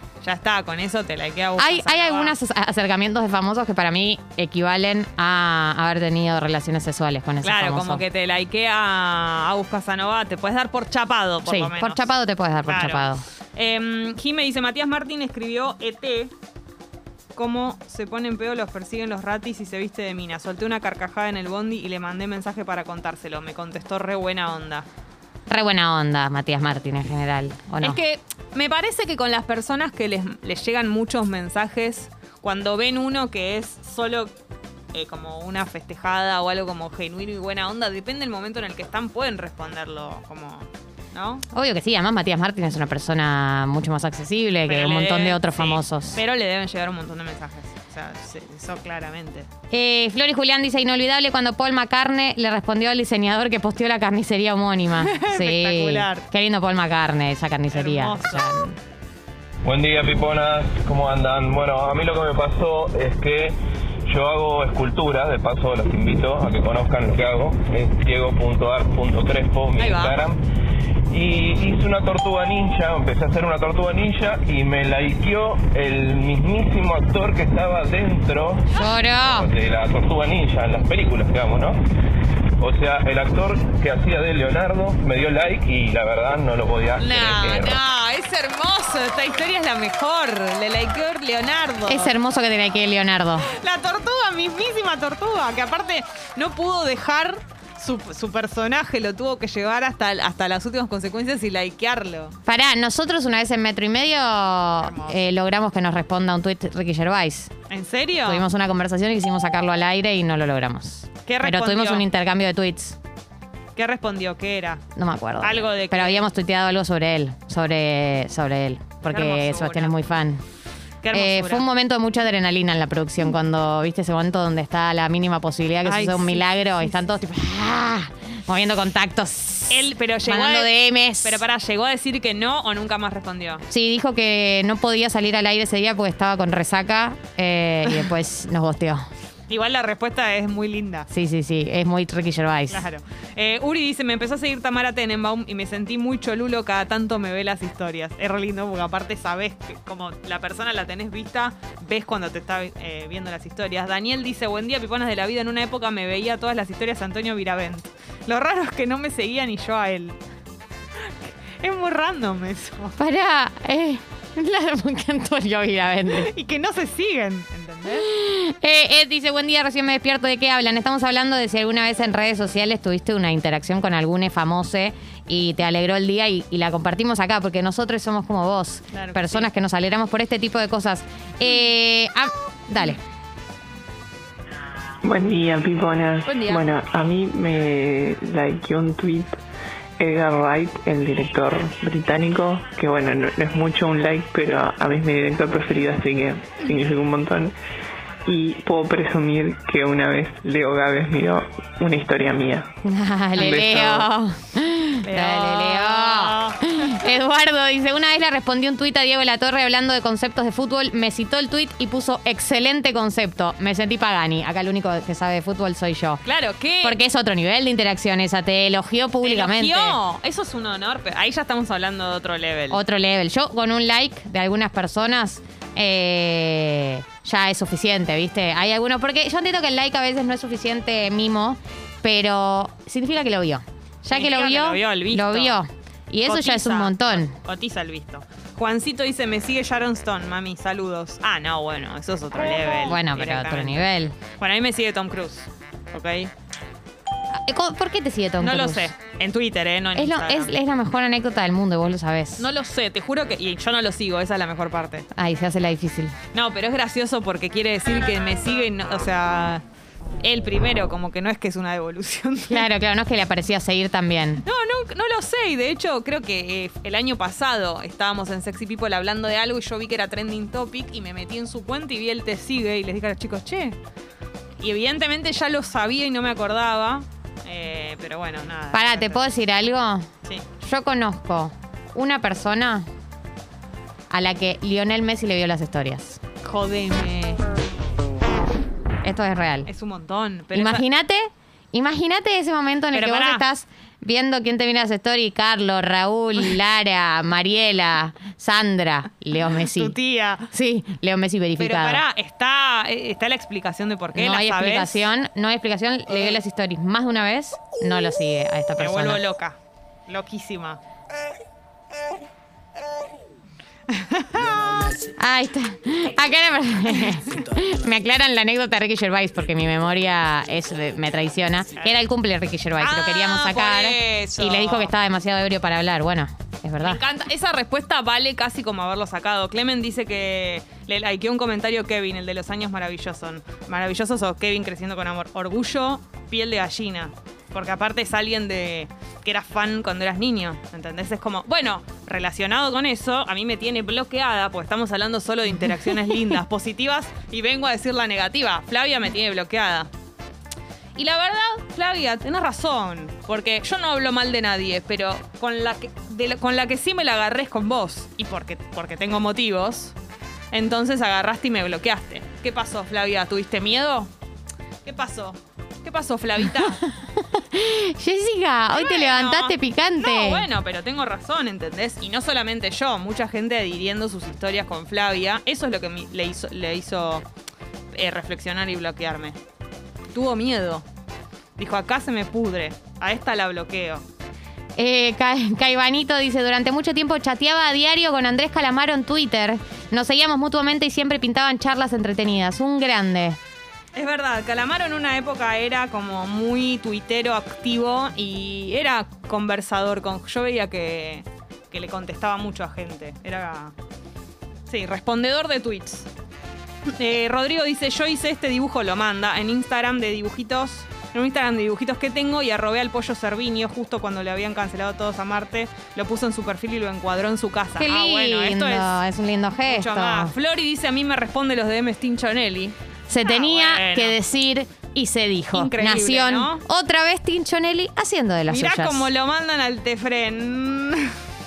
Ya está, con eso te la queda Hay, hay algunos ac- acercamientos de famosos que para mí equivalen a haber tenido relaciones sexuales con ese Claro, famoso. como que te likea a Agus Casanova, te puedes dar por chapado, por sí, lo menos. por chapado te puedes dar por Claro. chapado. Em, Jime dice, Matías Martín escribió ET. Cómo se ponen pedo, los persiguen los ratis y se viste de mina. Solté una carcajada en el bondi y le mandé mensaje para contárselo. Me contestó re buena onda. Re buena onda, Matías Martín en general, ¿o no? Es que me parece que con las personas que les, les llegan muchos mensajes, cuando ven uno que es solo eh, como una festejada o algo como genuino y buena onda, depende del momento en el que están, pueden responderlo como, ¿no? Obvio que sí, además Matías Martín es una persona mucho más accesible que Pero un le montón de deben- otros sí, famosos. Pero le deben llegar un montón de mensajes. O sea, se- eso claramente. Eh, Flor y Julián dice inolvidable cuando Paul McCartney le respondió al diseñador que posteó la carnicería homónima. sí. Espectacular. Qué lindo Paul McCartney, esa carnicería. Hermoso. O sea, Buen día, piponas. ¿Cómo andan? Bueno, a mí lo que me pasó es que yo hago esculturas. De paso, los invito a que conozcan lo que hago. Es diego.art.crespo, mi Ahí va. Instagram. Y hice una tortuga ninja, empecé a hacer una tortuga ninja y me likeó el mismísimo actor que estaba dentro Ah. Lloro. de la tortuga ninja en las películas, digamos, ¿no? O sea, el actor que hacía de Leonardo me dio like y la verdad no lo podía No, creer. no, es hermoso. Esta historia es la mejor. Le likeó Leonardo. Es hermoso que tiene que Leonardo. La tortuga, mismísima tortuga, que aparte no pudo dejar su, su personaje, lo tuvo que llevar hasta, hasta las últimas consecuencias y likearlo. Pará, nosotros una vez en metro y medio eh, logramos que nos responda un tuit Ricky Gervais. ¿En serio? Tuvimos una conversación y quisimos sacarlo al aire y no lo logramos. ¿Qué Pero respondió? tuvimos un intercambio de tweets. ¿Qué respondió? ¿Qué era? No me acuerdo. Algo de Pero que- habíamos tuiteado algo sobre él. Sobre, sobre él. Porque hermosura. Sebastián es muy fan. Qué Eh, hermosura. fue un momento de mucha adrenalina en la producción cuando viste ese momento donde está la mínima posibilidad que Ay, suceda un sí, milagro sí, y están todos tipo ¡ah! moviendo contactos. Él, pero llegó a- mandando DMs. Pero pará, ¿llegó a decir que no o nunca más respondió? Sí, dijo que no podía salir al aire ese día porque estaba con resaca eh, y después nos bosteó. Igual la respuesta es muy linda. Sí, sí, sí, es muy Ricky Gervais. Claro. Eh, Uri dice, me empezó a seguir Tamara Tenenbaum y me sentí muy cholulo cada tanto me ve las historias. Es re lindo porque aparte sabes que como la persona la tenés vista, ves cuando te está eh, viendo las historias. Daniel dice, buen día, piponas de la vida. En una época me veía todas las historias de Antonio Viravent. Lo raro es que no me seguía ni yo a él. Es muy random eso. Pará, eh, claro, porque Antonio Viravente. Y que no se siguen, ¿entendés? Eh, Ed dice, buen día, recién me despierto, ¿de qué hablan? Estamos hablando de si alguna vez en redes sociales tuviste una interacción con algún famoso y te alegró el día y, y la compartimos acá, porque nosotros somos como vos, Claro que personas sí. que nos alegramos por este tipo de cosas. Eh, ah, dale. Buen día, Pipona. Buen día. Bueno, a mí me likeó un tweet Edgar Wright, el director británico, que bueno, no, no es mucho un like, pero a mí es mi director preferido, así que significa un montón. Y puedo presumir que una vez Leo Gávez miró una historia mía. Dale, Un Leo. beso. Dale, Leo. Eduardo dice, una vez le respondió un tuit a Diego La Torre hablando de conceptos de fútbol, me citó el tuit y puso excelente concepto. Me sentí pagani. Acá el único que sabe de fútbol soy yo. Claro, ¿qué? Porque es otro nivel de interacción esa, te elogió públicamente. Eligió. Eso es un honor. pero Ahí ya estamos hablando de otro level. Otro level. Yo con un like de algunas personas eh, ya es suficiente, ¿viste? Hay algunos, porque yo entiendo que el like a veces no es suficiente mimo, pero significa que lo vio. Ya que Significa lo que vio, lo vio, el visto. lo vio. Y eso ya es un Cotiza. montón. Cotiza el visto. Juancito dice, me sigue Sharon Stone, mami, saludos. Ah, no, bueno, eso es otro level. Bueno, pero otro directamente. nivel. Bueno, a mí me sigue Tom Cruise, ¿ok? Eh, co- ¿Por qué te sigue Tom no lo Cruise? sé. En Twitter, ¿eh? No en Es, lo- Instagram. es- es la mejor anécdota del mundo, y vos lo sabés. No lo sé, te juro que... Y yo no lo sigo, esa es la mejor parte. Ay, se hace la difícil. No, pero es gracioso porque quiere decir que me sigue, y no- o sea, él primero, como que no es que es una devolución. Claro, claro, no es que le parecía seguir también. No, no, no lo sé. Y de hecho, creo que eh, el año pasado estábamos en Sexy People hablando de algo y yo vi que era trending topic y me metí en su cuenta y vi él te sigue y les dije a los chicos, che. Y evidentemente ya lo sabía y no me acordaba. eh, pero bueno, nada. Pará, ¿te puedo decir algo? Sí. Yo conozco una persona a la que Lionel Messi le vio las historias. Jodeme. Esto es real. Es un montón. Pero esa- Imagínate, imagínate ese momento en el Pero que vos pará. estás viendo quién te mira las stories, Carlos, Raúl, Lara, Mariela, Sandra, Leo Messi. tu tía. Sí, Leo Messi Pero verificado. pará, está, eh, está la explicación de por qué. no ¿la hay sabes? explicación, no hay explicación. Le vio las stories más de una vez, no lo sigue a esta Me persona. vuelvo loca. Loquísima. Ahí está. Acá era- me aclaran la anécdota de Ricky Gervais porque mi memoria es, me traiciona. Que era el cumple de Ricky Gervais, lo Ah, queríamos por sacar. eso. Y le dijo que estaba demasiado ebrio para hablar. Bueno, es Me verdad. encanta. Esa respuesta vale casi como haberlo sacado. Clemen dice que le likeó un comentario Kevin, el de los años maravillosos. Maravillosos o Kevin creciendo con amor. Orgullo, piel de gallina. Porque aparte es alguien de que era fan cuando eras niño. ¿Entendés? Es como, bueno, relacionado con eso, a mí me tiene bloqueada, porque estamos hablando solo de interacciones lindas, positivas, y vengo a decir la negativa. Flavia me tiene bloqueada. Y la verdad, Flavia, tenés razón. Porque yo no hablo mal de nadie, pero con la que, de la- con la que sí me la agarré es con vos. Y porque, porque tengo motivos. Entonces agarraste y me bloqueaste. ¿Qué pasó, Flavia? ¿Tuviste miedo? ¿Qué pasó? ¿Qué pasó, Flavita? Jessica, hoy te Bueno. levantaste picante. No, bueno, pero tengo razón, ¿entendés? Y no solamente yo, mucha gente adhiriendo sus historias con Flavia. Eso es lo que mi- le hizo, le hizo eh, reflexionar y bloquearme. Tuvo miedo. Dijo, acá se me pudre. A esta la bloqueo. Eh, Ca- Caibanito dice, durante mucho tiempo chateaba a diario con Andrés Calamaro en Twitter. Nos seguíamos mutuamente y siempre pintaban charlas entretenidas. Un grande. Es verdad, Calamaro en una época era como muy tuitero activo y era conversador con. Yo veía que, que le contestaba mucho a gente. Era. Sí, respondedor de tweets. Eh, Rodrigo dice: Yo hice este dibujo, lo manda en Instagram de dibujitos. En un Instagram de dibujitos que tengo y arrobé al pollo Cervinio justo cuando le habían cancelado todos a Marte. Lo puso en su perfil y lo encuadró en su casa. Qué lindo. ah, bueno, esto es. es... un lindo gesto. Mucho más. Flori dice: A mí me responde los DMs Tinchonelli. Se Ah, tenía bueno. que decir y se dijo. Increíble, Nación. ¿no? Otra vez Tinchonelli haciendo de las Mirá suyas. cómo lo mandan al Tefren.